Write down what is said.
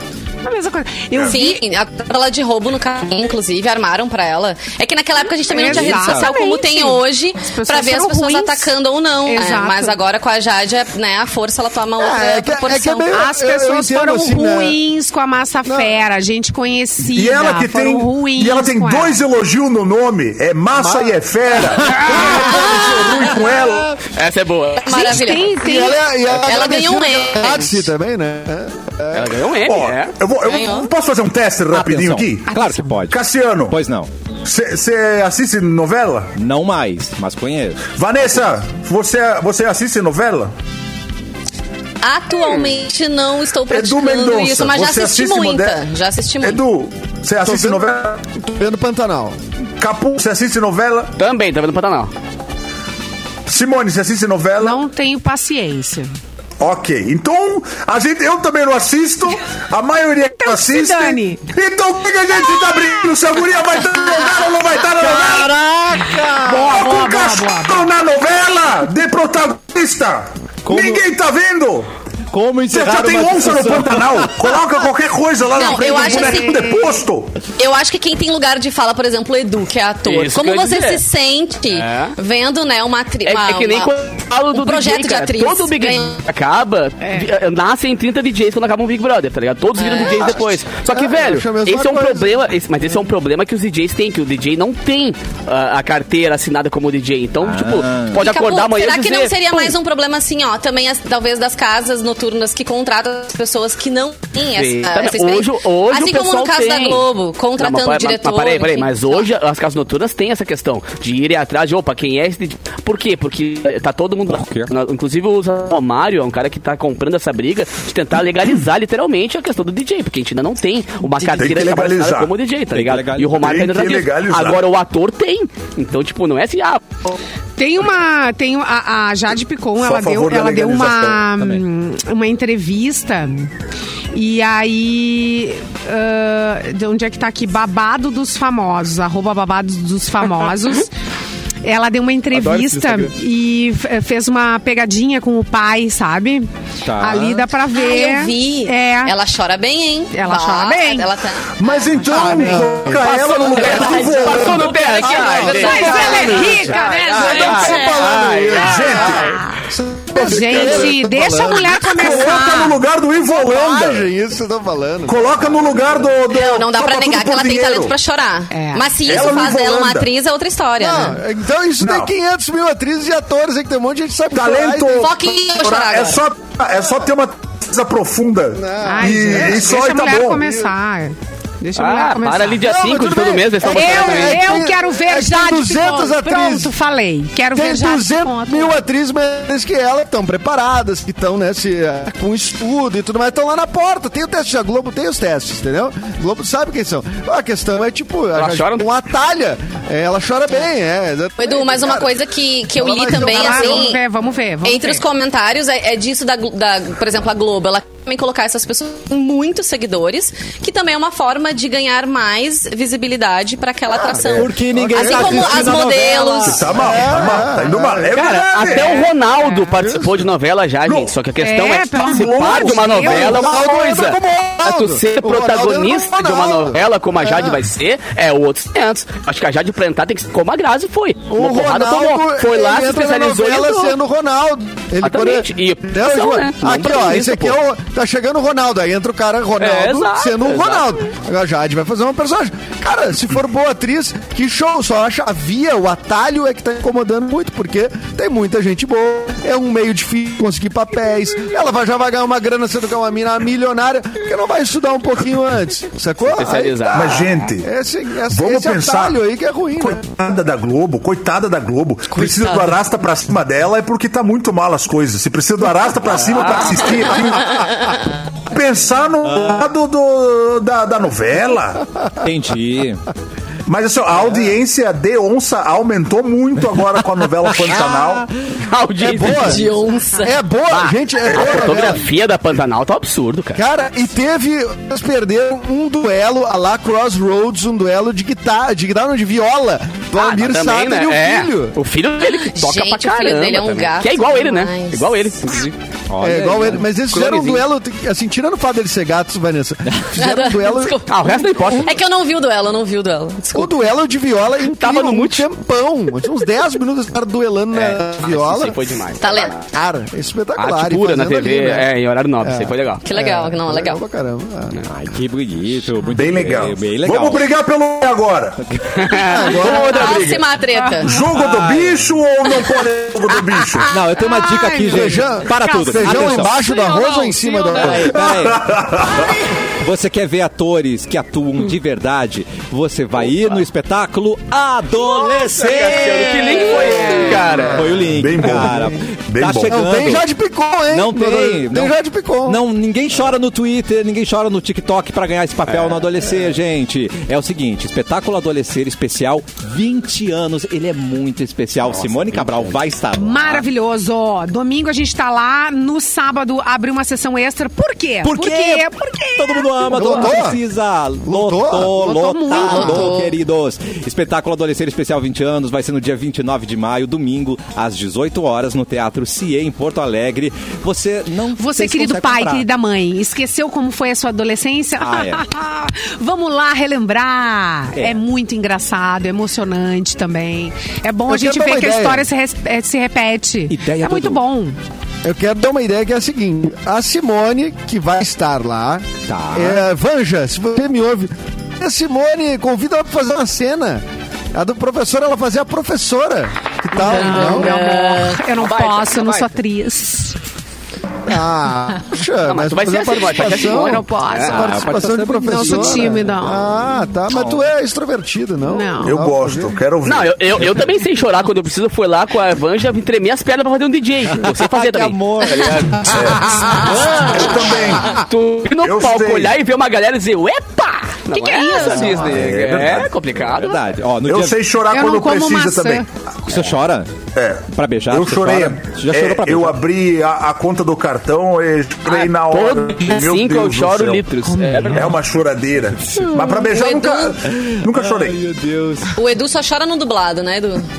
A mesma coisa. É. Eu vi. Sim, a ela de roubo no caminho, inclusive, armaram pra ela. É que naquela época a gente também não tinha rede social como tem Exatamente. hoje, As pessoas pra ver as eram pessoas ruins. atacando ou não. né? Exato. Mas agora com a Jade, né, a força ela toma outra é que- é que é proporção. meio- As Eu- eu pessoas entendo, foram assim, né? ruins com a massa fera, a gente conhecida. E ela que foram tem. ruins E ela tem com dois elogios no nome. É massa e é fera. Quem é que é ruim com ela. Essa é boa. Maravilha. Tem, tem. E ela, é e ela, Ela ganhou um agradecida Emmy. pela Nazi também, né? Ela ganhou um M, Ó, é. eu vou, eu vou- Ganhou. posso fazer um teste Tá rapidinho Atenção. aqui? Claro que pode. Cassiano, Pois não. você assiste novela? Não mais, mas conheço. Vanessa, você, você assiste novela? Atualmente não estou praticando Mendonça, isso, mas já você assisti assiste muita. moderno? Já assisti muito. Edu, você assiste vendo. novela? Tô vendo Pantanal. Capu, você assiste novela? Também, tá vendo Pantanal. Simone, você assiste novela? Não tenho paciência. Ok. Então, a gente, eu também não assisto, a maioria que assiste. dane. Então, por que a gente tá brincando? Se a guria vai estar na novela ou não vai estar na novela? Caraca! Boa, o cachorro na novela de protagonista. Como- Ninguém tá vendo. Como Você encerrar já tem uma onça no discussão? Pantanal. Coloca qualquer coisa lá Não, na frente eu do acho bonequinho assim- deposto. Eu acho que quem tem lugar de fala, por exemplo, o Edu, que é ator. Isso Como que eu ia você dizer. se sente É. vendo, né, uma atriz. É, é que nem quando eu falo do um projeto DJ, de cara. atriz. Todo o Big Ganha- acaba, É. vi- eh, nascem 30 DJs quando acaba um Big Brother, tá ligado? Todos É. viram DJs depois. Só que, É, velho, acho a mesma esse é um coisa. problema, esse- mas esse é um problema que os DJs têm, que o DJ não tem ah, a carteira assinada como DJ. Ah. Então, tipo, pode Fica, acordar pô, amanhã Será e que dizer... não seria "Pum, mais um problema assim, ó? Também, as- talvez, das casas noturnas que contratam as pessoas que não têm Sim, essa, tá, essa mas hoje, hoje assim o como no pessoal caso tem. da Globo, contratando Não, mas- mas- diretor. Mas, peraí, peraí, enfim. mas hoje é as casas noturnas têm essa questão de irem atrás de, opa, quem é esse... Por quê? Porque eh, tá todo mundo... quê? na- Inclusive o Mário é um cara que tá comprando essa briga de tentar legalizar literalmente a questão do DJ, porque a gente ainda não tem uma carteira que capacitada legalizar. como DJ, tá que ligado? legalizar. E o Romário tá Tem indo atrás que disso. legalizar. Agora o ator tem. Então, tipo, não é assim, ah, Tem uma. Tem a, a Jade Picon, Só ela a deu, favor da ela deu uma, hum, legalização uma entrevista. E aí. ah, de onde é que tá aqui? Babado dos famosos, arroba babado dos famosos. Ela deu uma entrevista Instagram. e eh, fez uma pegadinha com o pai, sabe? Tá. Ali dá pra Ah, ver. eu vi. É. Ela chora bem, hein? Ela Ah, chora bem. Ela tá... Mas então, Ah, coloca ela no lugar do vô. passou no pé aqui, ah, gente. Mas ela é rica, né, gente? Gente, Gente, deixa a mulher coloca no começar. lugar do Ivo Holanda. Coragem, isso que eu tô falando. Coloca no lugar do... do Não, não dá pra Tropa negar Tudo que por ela tem Dinheiro. talento pra chorar. É. Mas se isso Ela não faz dela uma volanda. atriz, é outra história, né? Ah, então isso Não. tem 500 mil atrizes e atores aí que tem um monte de gente que sabe chorar Talento. e tem- Foca em eu chorar É agora. só, é só ter uma coisa profunda. Ai, e, gente, e só deixa e a tá mulher bom. começar. Deixa a mulher Ah, começar. para ali dia Não, mas 5 de tudo todo bem. mês, eles estão Eu- botando aí. É Eu, eu que- quero é ver que Jade tem 200 Picon. Pronto, atrizes. falei. Quero Tem ver Jade 200 Picon. mil atrizes mas que ela estão preparadas, que estão né, se, eh, com estudo e tudo mais, estão lá na porta. Tem o teste da Globo, tem os testes, entendeu? A Globo sabe quem são. A questão é tipo, Ela a, chora- uma atalha. É, ela chora bem, é. exatamente, Edu, mas uma cara. coisa que, que eu Ela li vai também, jogar lá, assim... Vamos ver, vamos ver. vamos Entre ver. os comentários é, é disso da, Glo- da, por exemplo, a Globo. Ela também colocar essas pessoas com muitos seguidores, que também é uma forma de ganhar mais visibilidade para aquela atração. Porque ninguém assim tá como assistindo as a novela. modelos. Tá mal, É. tá mal. Tá indo uma leve Cara, grave. até é. o É. Ronaldo participou de novela já, Não. gente. Só que a questão É, é, que pelo participar amor de uma de Deus. novela é uma Ronaldo coisa. é como Ronaldo. Mas tu ser O Ronaldo é como protagonista de uma Ronaldo. novela como a Jade É. vai ser, é outros 500. Acho que a Jade pra entrar tem que ser como a Grazi foi. Uma porrada tomou. Foi lá, ele se entra na especializou e novela entrou. sendo Ronaldo. Ele Exatamente. quando- E Entendeu, são, João? né? Não Aqui, ó, precisa, esse aqui pô. é o... Tá chegando o Ronaldo. Aí entra o cara Ronaldo É, exato, sendo o exato. Ronaldo. Agora a Jade vai fazer uma personagem. Cara, se for boa atriz, que show. Só acha a via, o atalho é que tá incomodando muito, porque tem muita gente boa. É um meio difícil conseguir papéis. Ela vai, já vai ganhar uma grana sendo que é uma mina milionária, porque não vai estudar um pouquinho antes. Sacou? Especializar. Aí tá. Mas, gente, É. Esse, esse, Vamos esse pensar. atalho aí que é ruim, né? Coitada da Globo, coitada da Globo. Precisa do arrasta pra cima dela é porque tá muito mal as coisas. Se precisa do arrasta pra cima pra assistir Ah. aqui, pensar no lado do, da, da novela. Entendi. Mas assim, ó, a audiência de onça aumentou muito agora com a novela Ah. Pantanal. A audiência É boa. de- De onça. É boa, gente. É boa, A novela. fotografia da Pantanal tá um absurdo, cara. Cara, e teve. Eles perderam um duelo a lá Crossroads, um duelo de guitarra, de guitarra, não, de viola. Do Ah, Almir mas também, Sater e o É, um filho. o filho dele que toca Gente, pra o filho caramba. dele é um também. gato que é igual ele, né? demais. Igual ele, inclusive. Olha é igual aí, ele, né? mas eles fizeram um Clonezinho. duelo, assim, tirando o fato dele ser gato, Vanessa. Fizeram um duelo. Desculpa. Ah, o resto não importa. É que eu não vi o duelo, eu não vi o duelo. Desculpa. O duelo de viola incrível, Tava no um mute. tempão. Tinha uns 10 minutos para duelando na É, viola. Isso aí foi demais. Tá lento. Cara, é A espetacular. arte E pura na fazendo TV, ali, né? é, em horário nobre, isso aí foi legal. Que É. legal, não, legal. pra caramba. Ah. Ai, que bonito. muito Bem legal. Bem legal. Vamos brigar pelo agora. Próxima treta. Jogo do bicho ou não pode jogo do bicho? Não, eu tenho uma dica aqui, gente. Feijão, Para tudo. Feijão Atenção. embaixo do Sim ou arroz não? ou em Sim cima ou do não? arroz? Peraí, peraí. Você quer ver atores que atuam de verdade? Você vai ir no espetáculo Adolescente. Cassiano, que link foi esse, cara? Foi o link, Bem bom. cara. Bem tá bom. chegando. Não tem Jade Picon, hein? Não tem. Tem Jade Picon. Não, ninguém chora no Twitter, ninguém chora no TikTok pra ganhar esse papel no Adolescer, gente. É o seguinte, espetáculo Adolescer especial, 20 anos. Ele é muito especial. Simone Cabral vai estar lá. Maravilhoso. Domingo a gente tá lá, no sábado abre uma sessão extra. Por quê? Por quê? Por quê? Todo mundo ama, todo mundo Lotou? precisa. Lotou, Lotou? Lotou lotado, muito. queridos. Espetáculo Adolescer Especial 20 anos vai ser no dia 29 de maio, domingo, às 18 horas, no Teatro Cie, em Porto Alegre. Você não Você, vocês querido conseguem pai, comprar. querida mãe, esqueceu como foi a sua adolescência? Ah, é. Vamos lá relembrar. É. É. muito engraçado, é emocionante também. É bom Eu a gente quero dar ver uma que a ideia. história se, res- eh, se repete. Ideia é do muito Dudu. bom. Eu quero dar uma ideia que é a seguinte: a Simone, que vai estar lá. Tá. É, Vanja, se você me ouve. A Simone, convida ela pra fazer uma cena. A do professor, ela fazer a professora. Que tal? Não, Ah, meu amor, eu não Vai, posso, Jéssica, eu não vai. sou atriz. Ah, puxa, Não, mas mas, tu vai fazer ser a assim, é vai ser participação. assim, não posso. a Ah, participação de participação professora. Não sou tímida. Ah, tá, mas tu é extrovertido, não? Não. Eu gosto, quero ouvir. Não, eu, eu, eu também sei chorar quando eu preciso. Fui lá com a Evanja, vim tremer as pernas pra fazer um DJ. Eu sei fazer Que também. amor. tá Eu também. Ah, Tu ir no Eu palco sei. olhar e ver uma galera dizer, epa! O que é isso? Disney? É, É verdade. É complicado. verdade. Ó, no Eu dia- sei chorar Eu quando não como maçã. precisa também. Você chora? É. Pra beijar? eu Você chorei. chora? Você já É, chorou pra eu beijar? abri a, a conta do cartão e chorei Ah, na hora. Todo dia Meu cinco Deus eu do choro Hum, céu. litros. É verdade. É uma choradeira. Mas pra beijar O nunca, nunca Ai, chorei. meu Deus. O Edu só chora no dublado, né, Edu?